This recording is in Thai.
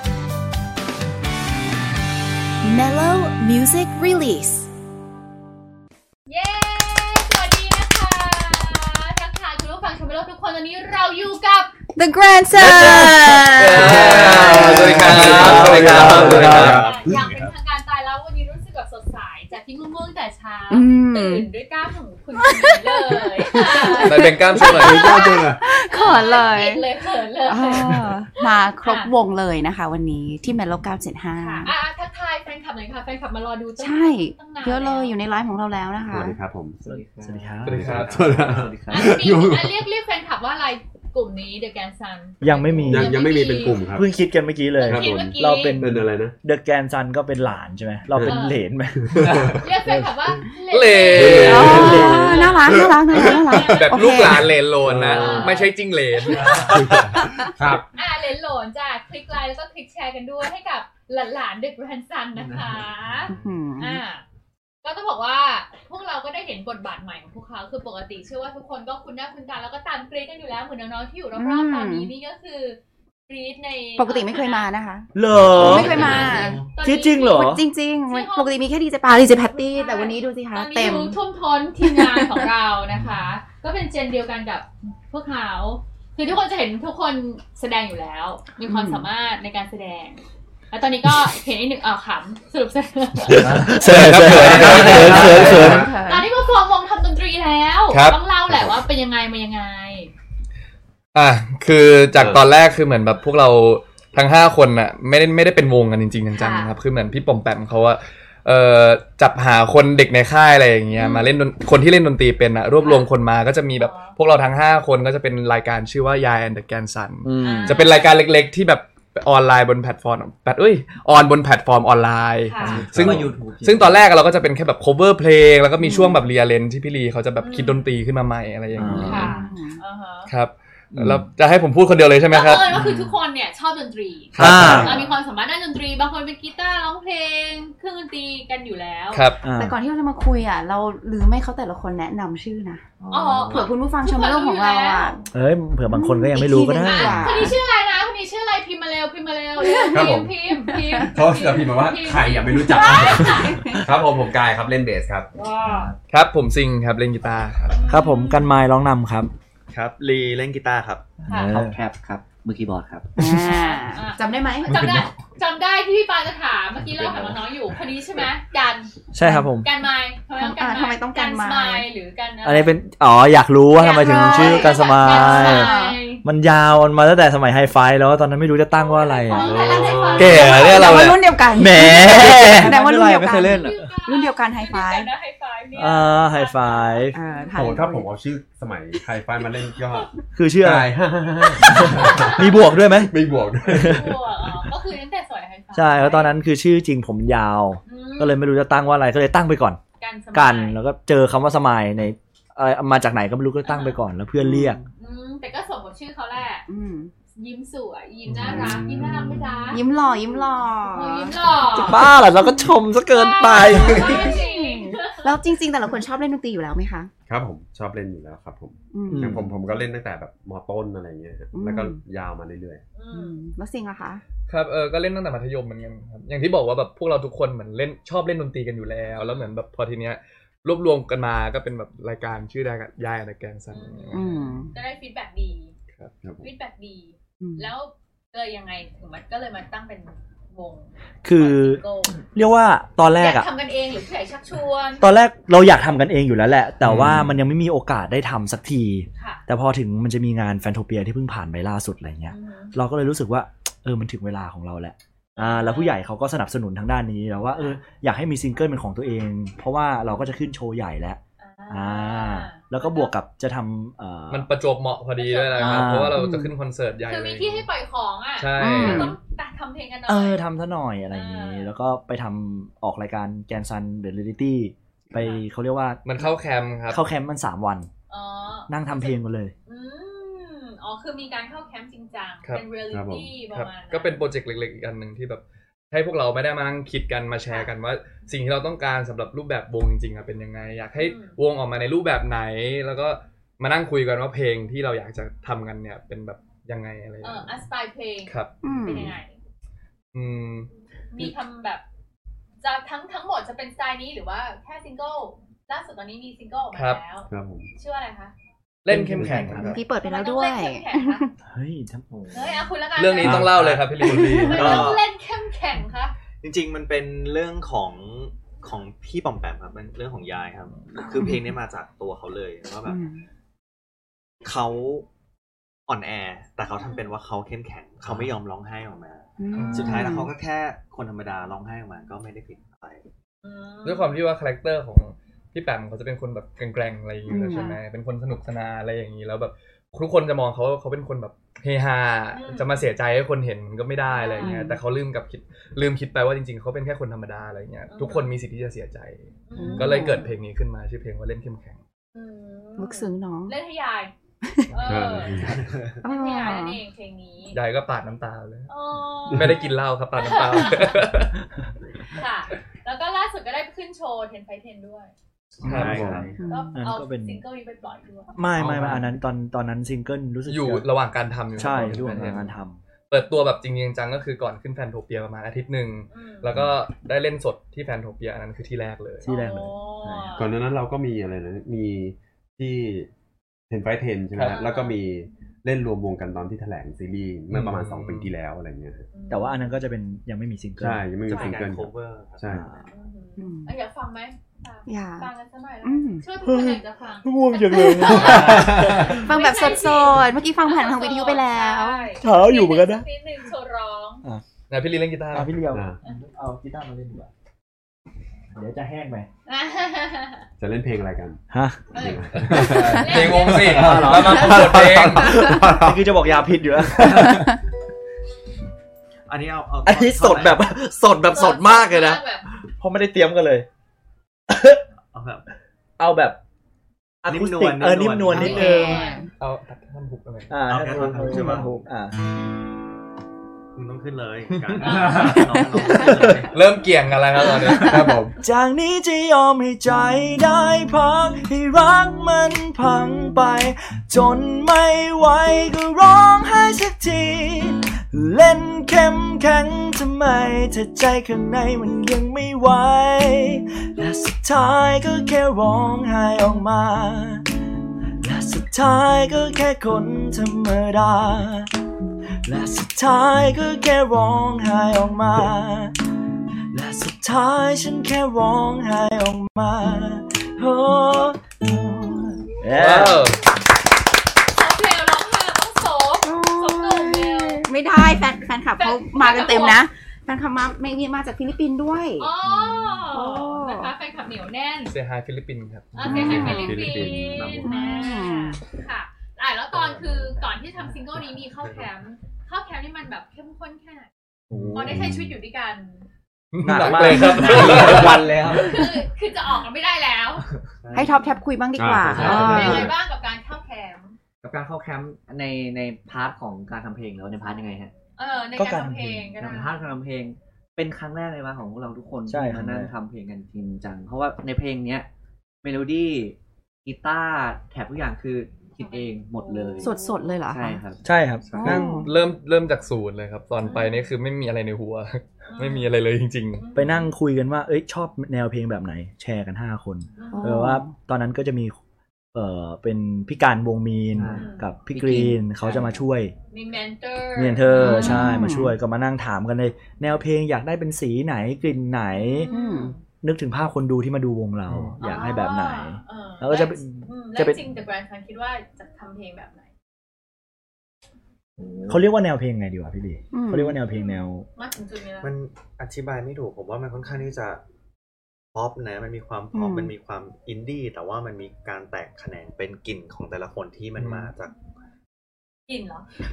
Mellow Music Release เย้ สวัสดีนะคะทักทายคุณผู้ฟังชมรอบทุกคนวันนี้เราอยู่กับ The Grandson สวัสดีครับสวัสดีครับสวัสดีครับ อย่างเป็นทางการตายแล้ววันนี้รู้สึกแบบสดใสจากที่ง่วงๆแต่เช้า อืม ตื่นด้วยกล้ามของคุณคนนี้เลย มันเป็นกล้ามโชว์หน่อย ยอดเลยอ่ะ ขอเลย ติดเลยเขินเลย อ่า มาครบวงเลยนะคะวันนี้ที่ Mellow ค่ะ 975 อ่ะทักทายแฟนคลับหน่อยค่ะ แฟนคลับมารอดูตั้ง ใช่ ตั้งนาน เยอะเลยอยู่ในไลฟ์ของเราแล้วนะ ส คะ วัสดีครับผม สวัสดีครับ สวัสดีครับ สวัสดีครับ สวัสดีครับ สวัสดีครั อ่ะมีบ อ่ะเรียกเรียกแฟนคลับว่าอะไรกลุ่มนี้ The Grand Sun ยังไม่มี ยังยังไม่มีเป็นกลุ่มครับ เพิ่งคิดกันเมื่อกี้เลย ครับ คิดเมื่อกี้ เราเป็น เป็นอะไรนะ เดอะแกนซันก็เป็นหลานใช่ไหม เราเป็นเหลนไหม เรียกแฟนคลับว่า เหล น อ๋อ น่ารัก น่ารักน่ารักน่ารัก แบบ โอเค ลูกหลานเลนโลนนะ เออ ไม่ใช่จิ้งเหลน ครับ อ่ะเลนโหลนจ้ะคลิกไลน์แล้วก็คลิกแชร์กันด้วยให้กับหลานๆ The Grand Sun นะคะ อืม อ่าก็ต้องบอกว่าพวกเราก็ได้เห็นบทบาทใหม่ของพวกเขาคือปกติเชื่อว่าทุกคนก็คุ้นหน้าคุ้นตาแล้วก็ตามกรีดกันอยู่แล้วเหมือนน้องๆที่อยู่รอบๆตอนนี้นี่ก็คือกรีดใน ปกติไม่เคยมานะคะ เหรอ ไม่เคยมา ตอน จ นี้ ริงๆเหรอ จริงจริงๆปกติมีแค่ดีเจปาดีเจแพตตี้ ใช่ แต่วันนี้ดูสิ ต คะ อนนี้ เต็ม อยู่ทุ่วมท้นทีมงานของเรานะคะ ก็เป็นเจนเดียวกันกับพวกเขาคือทุกคนจะเห็นทุกคนแสดงอยู่แล้ว มีความ อืม สามารถในการแสดงแล้วตอนนี้ก็เห็นอีกหนึ่งอ่าวขำสรุป สรุป เขินเขินเขินเขินเขิน ตอนนี้ก็ฟอร์มวงทำดนตรีแล้ว ครับ ต้องเล่าแหละว่าเป็นยังไงมายังไง อ่ะ คือจากตอนแรกคือเหมือนแบบพวกเราทั้งห้าคนน่ะไม่ได้ไม่ได้เป็นวงกันจริงๆจังๆครับ คือเหมือนพี่ปอมแปมเขาว่าเอ่อจับหาคนเด็กในค่ายอะไรอย่างเงี้ย อืม มาเล่นดนคนที่เล่นดนตรีเป็นอะรวบรวมคนมาก็จะมีแบบ อ๋อ พวกเราทั้งห้าคนก็จะเป็นรายการชื่อว่ายายแอนเดอะแกนซัน อืม จะเป็นรายการเล็กๆ ที่แบบออนไลน์บนแพลตฟอร์มแพลตเอ้ยออนบนแพลตฟอร์มออนไลน์ ค่ะ ซึ่ง แล้วก็ YouTube ซึ่งตอนแรกเราก็จะเป็นแค่แบบ cover เพลง แล้วก็มีช่วงแบบเรียเลนที่พี่ลีเขาจะแบบคิดดนตรีขึ้นมาใหม่อะไรอย่างนี้ ค่ะ อืม อ่าฮะ ครับแล้วจะให้ผมพูดคนเดียวเลยใช่ไหมครับ ก็เออก็คือทุกคนเนี่ยชอบดนตรี ครับ เออมีความสามารถด้านดนตรี บางคนเป็นกีตาร์ร้องเพลง เครื่องดนตรีกันอยู่แล้ว ครับ แต่ก่อนที่เราจะมาคุยอ่ะ เราลืมให้เขาแต่ละคนแนะนำชื่อนะ อ๋อ เผื่อคุณผู้ฟังชมโลกของเราอ่ะ เอ้ย เผื่อบางคนก็ยังไม่รู้ก็ได้ อีกทีหนึ่ง อ่ะคนนี้ชื่ออะไรนะคนนี้ชื่ออะไรพิมพ์มาเร็วพิมพ์มาเร็วเร็ว ครับผม พิมพ์พิมพ์ เขาจะพิมพ์มาว่าใครอ่ะไม่รู้จัก ครับผมผมกายครับเล่นเบสครับ ว้าว ครับผมซิงครับเล่นกีตาร์ครับ ครับผมกันไม้ร้องนำครับ ครับลีเล่นกีตาร์ครับ ค่ะ เออ ท็อปแคปครับ มือคีย์บอร์ดครับ อ่าจำได้ไหม จำได้จำได้ที่พี่ปานจะถามเมื่อกี้เราถามน้องๆอยู่คนนี้ใช่ไหมกัน ใช่ครับผม กันไมล์ทำไมต้องกัน อ่า ไมล์ ทำไมต้องการ น มา สไมล์หรือกันอะไร อันนี้เป็น อ๋อ อยากรู้ว่าทำไมถึงชื่อกันสมาย มันยาวมันมาตั้งแต่สมัยไฮไฟแล้ว ตอนนั้นไม่รู้จะตั้งว่าอะไร อ๋อ อะ แต่ละไฮไฟ เก๋อะเนี่ยเรา แต่ว่า เนี่ย รุ่นเดียวกัน แหม แสดงว่ารุ่นเดียวกัน ไม่เคยเล่นอะ รุ่นเดียวกันไฮไฟ รุ่นเดียวกันนะไฮไฟเนี่ย อ่าไฮไฟ เออถ่าย โอ้ถ้าผมเอาชื่อสมัยไฮไฟมาเล่นก็ คือชื่ออะไร กายฮ่าฮ่าฮ่า มีบวกด้วยไหม ไม่บวกด้วย บวกอ๋อก็คือตั้งแต่สวยไฮไฟ ใช่แล้วตอนนั้นคือชื่อจริงผมยาว อืม ก็เลยไม่รู้จะตั้งว่าอะไรก็เลยตั้งไปก่อน กันสมัย กันแล้วก็เจอคำว่าสมัยในเอ่อมาจากไหนก็ไม่รู้ก็ตั้งไปก่อนแล้วเพื่อนเรียก อืมแต่ก็สมกับชื่อเขาแหละ อืม ยิ้มสวย ยิ้มน่ารัก ยิ้มน่ารักไหมจ๊ะ ยิ้มหล่อยิ้มหล่อ โอ้ยิ้มหล่อ บ้าเหรอเราก็ชมซะเกินไป ไม่จริง แล้วจริง ๆ แต่ละคนชอบเล่นดนตรีอยู่แล้วไหมคะ ครับผมชอบเล่นอยู่แล้วครับผม อืม อย่างผมผมก็เล่นตั้งแต่แบบมต้นอะไรเงี้ย อืม แล้วก็ยาวมาเรื่อย อื อื ม มแล้วซิงล่ะคะ ครับเออก็เล่นตั้งแต่มัธยมเหมือนกันครับอย่างที่บอกว่าแบบพวกเราทุกคนเหมือนเล่นชอบเล่นดนตรีกันอยู่แล้ว แล้วเหมือนแบบพอทีเนี้ยรวบรวมกันมาก็เป็นแบบรายการชื่อรายการยายแอนเดอะแกนซันอย่างเงี้ย อืม จะได้ฟีดแบ็กดี ๆครับผม ฟีดแบ็กดี อืม แล้วเลยยังไงถึงมันก็เลยมาตั้งเป็นวง คือ โก เรียกว่าตอนแร อยาก ก อะ ทำกันเองหรือผู้ใหญ่ชักชวน ตอนแรกเราอยากทำกันเองอยู่แล้วแหละ แต่ว่า อืม มันยังไม่มีโอกาสได้ทำสักที ค่ะ แต่พอถึงมันจะมีงานแฟนโทเปียที่เพิ่งผ่านไปล่าสุดอะไรเงี้ย อืม เราก็เลยรู้สึกว่า เออมันถึงเวลาของเราแหละอ่าแล้วผู้ใหญ่เขาก็สนับสนุนทางด้านนี้แล้วว่าเอออยากให้มีซิงเกิลเป็นของตัวเอง เพราะว่าเราก็จะขึ้นโชว์ใหญ่แล้ว อ่า แล้วก็บวกกับจะทำเอ่อ มันประจวบเหมาะพอดีด้วยนะครับ อ่า เพราะว่าเราจะขึ้นคอนเสิร์ตใหญ่ คือ เล มี ย ที่ให้ปล่อยของอ่ะ ใช่ อืม ต้องตัดทำเพลงกันหน่อย เออทำซะหน่อยอะไรอย่างนี้ อ่า แล้วก็ไปทำออกรายการแกนซันเดอะลิลิตี้ไปเขาเรียกว่า มันเข้าแคมป์ครับ เข้าแคมป์มัน 3 วัน อ๋อ นั่งทำเพลงกันเลย อืมอ๋อ คือมีการเข้าแคมป์จริงจัง ครับ เป็นเรียลลิตี้ประ ครับ มาณ ก็เป็นโปรเจกต์เล็กๆอีกอันหนึ่งที่แบบ ให้พวกเราไม่ได้มานั่งคิดกันมาแชร์กันว่า สิ่งที่เราต้องการสำหรับรูปแบบวงจริงๆอะเป็นยังไง อยากให้วงออกมาในรูปแบบไหน แล้วก็ มานั่งคุยกันว่าเพลงที่เราอยากจะทำกันเนี่ยเป็นแบบยังไงอะไรอย่าง เออ เงี้ย อัสไตล์เพลง ครับ อืม เป็นยังไง อืม มีทำแบบจะทั้งทั้งหมดจะเป็นสไตล์นี้หรือว่าแค่ซิงเกิลล่าสุดตอนนี้มีซิงเกิลออก ครั มา บ แล้ว ครับผม ชื่ออะไรคะ เล่นเข้มแข็งครับ พี่เปิดไปแล้วด้วย ทำไมต้องเล่นเข้มแข็ง คะ เฮ้ยทั้งโอ้ เฮ้ยเอาคุณละกัน เรื่องนี้ต้องเล่าเลยครับพี่ลิ คุ น ณลี ทำไม ก็ ต้องเล่นเข้มแข็งคะ จริงๆ มันเป็นเรื่องของของพี่ปอมแปมครับมันเรื่องของยายครับ คือเพลงนี้มาจากตัวเขาเลยว่าแบบเขาอ่อนแอ แต่เขาทำเป็นว่าเขาเข้มแข็ง เขาไม่ยอมร้องไห้ออกมา สุดท้ายแล้วเขาก็แค่คนธรรมดาร้องไห้ออกมา ก็ไม่ได้ผิดอะไร อืม ด้วยความที่ว่าคาแรคเตอร์ของพี่แปมเขาจะเป็นคนแบบแกร่งๆอะไรอย่างนี้อยู่แล้ว อืม ใช่ไหมเป็นคนสนุกสนานอะไรอย่างนี้แล้วแบบทุกคนจะมองเขาเขาเป็นคนแบบเฮฮา อืม จะมาเสียใจให้คนเห็นมันก็ไม่ได้อะไรอย่างเงี้ อื ย ม แต่เขาลืมกับคิดลืมคิดไปว่าจริงๆเขาเป็นแค่คนธรรมดาอะไรอย่างเงี้ย อืม ทุกคนมีสิทธิ์ที่จะเสียใจ อืม ก็เลยเกิดเพลงนี้ขึ้นมาชื่อเพลงว่าเล่นเข้มแข็ง อืม ลึกซึ้งเนาะ เล่นให้ยายเอ เอ อ อ เล่นให้ยายนั่นเองเพลงนี้ ยายก็ปาดน้ำตา เลย อ๋อ ไม่ได้กินเหล้าครับปาดน้ำตา ค่ะ แล้วก็ล่าสุดก็ได้ขึ้นโชว์เทนไฟเทนด้วย ครับ อืม ก็เอา อันนั้นก็เป็น ซิงเกิลนี้ไปปล่อยด้วย ไม่ไม่ เอามา ไม่อันนั้นตอนตอนนั้นซิงเกิลรู้สึก อยู่ จ ระหว่างการทำอยู่ ใช่ ครับ อยู่ระหว่างการท เปิดตัวแบบจริงๆจังๆก็คือก่อนขึ้นแฟนโทเปียประมาณอาทิตย์หนึ่ง อืม แล้วก็ได้เล่นสดที่แฟนโทเปียอันนั้นคือที่แรกเลย ำที่แรกเลย โอ้ ก่อนหนานั้นเราก็มีอะไรนะ มีที่เทนไฟเทนใช่ไหม ครั ฮะ บ แล้วก็มีเล่นรวมวงกันตอนที่แถลงซีรีส์เมื่อประมาณ อืม สองปีที่แล้วอะไรเงี้ยฮะ แต่ว่าอันนั้นก็จะเป็นยังไม่มีซิงเกิล ใช่ ยังไม่มี จะเป็ ซิ น ง กา เกิ ร ลครับ cover ครับ ใช่ อ่า อืม เอ้ยอยากฟังไหม อย่า ฟังกันสักหน่อยแล้ว อืม ช่วยทุกคนอยากจะฟัง ง่วงจังเลย ฟังแบบสดๆ เมื่อกี้ฟังผ่านทางวิทยุไปแล้ว ใช่ เช้าอยู่เหมือนกันนะ นิดนึงโชว์ร้อง ไหนพี่ลีเล่นกีตาร์ อ่ะพี่เลียว อ่ะ เอากีตาร์มาเล่นดีกว่าเดี๋ยวจะแห้งไป จะเล่นเพลงอะไรกัน ฮะ เอ้ย เพลงวงสิแล้วมาเปิดเพลง คือจะบอกยาพิษอยู่แล้ว อันนี้เอาเอา อันนี้สดแบบสดแบบสดมากเลยนะ แบบ เพราะไม่ได้เตรียมกันเลย เอาแบบ เอาแบบอะคูสติก นิ่มนวล เออนิ่มนวลนิดนึง เอาตัดท่อนฮุกอะไร อ่า เอา ถ้า แค่ ถูก ท่อนฮุกใช่ไหม ถูกอ่า มึงต้องขึ้นเลยการน้องๆขึ้นเลย เริ่มเกี่ยงกันแล้วครับตอนนี้ครับผม จากนี้จะยอมให้ใจได้พักให้รักมันพังไป จนไม่ไหวก็ร้องไห้สักที เล่นเข้มแข็งทำไมถ้าใจข้างในมันยังไม่ไหว และสุดท้ายก็แค่ร้องไห้ออกมา และสุดท้ายก็แค่คนธรรมดา และสุดท้ายก็แค่ร้องไห้ออกมา และสุดท้ายฉันแค่ร้องไห้ออกมาโอ้เอ้ ว้า อ ว ร้องเพลงร้องเพลงต้องโซฟ สมกับเบล ไม่ได้แฟนแฟนคลับเขา แฟน มากันเต็มนะ แฟนคลับมาไม่มีมาจากฟิลิปปินส์ด้วย อ๋อ โอ้ นะคะแฟนคลับเหนียวแน่น เซฮายฟิลิปปินส์ครับ โอเคค่ะฟิลิปปิน ฟิลิปปินส์ครับผ ส์ ม นะค่ะอ่ะ แล้วตอนคือก่อนที่ทำซิงเกิลนี้มีเข้าแคมป์เข้าแคมป์นี่มันแบบเข้มข้นแค่ไหนพอได้ใช้ชีวิตอยู่ด้วยกัน หนักมาก เลยครับ วันเลยครับ คือคือจะออกกันไม่ได้แล้ว ให้ท็อปแท็บคุยบ้างดีกว่า อ่าเออใช่เป็นยังไงบ้างกับการเข้าแคมป์ กับการเข้าแคมป์ในในพาร์ทของการทำเพลงแล้วในพาร์ทยังไงฮะ เออใน ก็ การ การ ทำเพลงก็ ใน ได้ พาร์ทการทำเพลงเป็นครั้งแรกเลยว่าของพวกเราทุกคน ใช่ ที่มานั่งทำเพลงกันจริงจังเพราะว่าในเพลงเนี้ยเมโลดี้กีตาร์แถบทุกอย่างคือคิดเองหมดเลย สดๆเลยเหรอคะ ใช่ครับ ใช่ครับ อ๋อ นั่งเริ่มเริ่มจากศูนย์เลยครับ ตอนไปนี่คือไม่มีอะไรในหัว ไม่มีอะไรเลยจริง ไปนั่งคุยกันว่า เอ้ย ชอบแนวเพลงแบบไหน แชร์กันห้าคน อืม เออว่าตอนนั้นก็จะมี เออเป็นพี่การวงมีน อ่า กับพี่ พี่ กรี กรี น น เขาจะมาช่วย มีเมนเตอร์ เนี่ยเธออ ม ใช่มาช่วยก็มานั่งถามกันเลย แนวเพลงอยากได้เป็นสีไหนกลิ่นไหน อืม นึกถึงภาพคนดูที่มาดูวงเรา อยากให้แบบไหน แล้วก็จะเป็น จะ จะเป็ เป็น น จริงแต่แบรนด์ฟันคิดว่าจะทำเพลงแบบไหน เขาเรียกว่าแนวเพลงไงดีวะพี่ลี อืม เขาเรียกว่าแนวเพลงแนว มาถึงจุดนี้แล้ว มันอธิบายไม่ถูกผมว่ามันค่อนข้างที่จะพอปนะ มันมีความพอป อืม มันมีความอินดี้แต่ว่ามันมีการแตกแขนงเป็นกลิ่นของแต่ละคนที่มัน อืม มา จาก กลิ่นเหรอ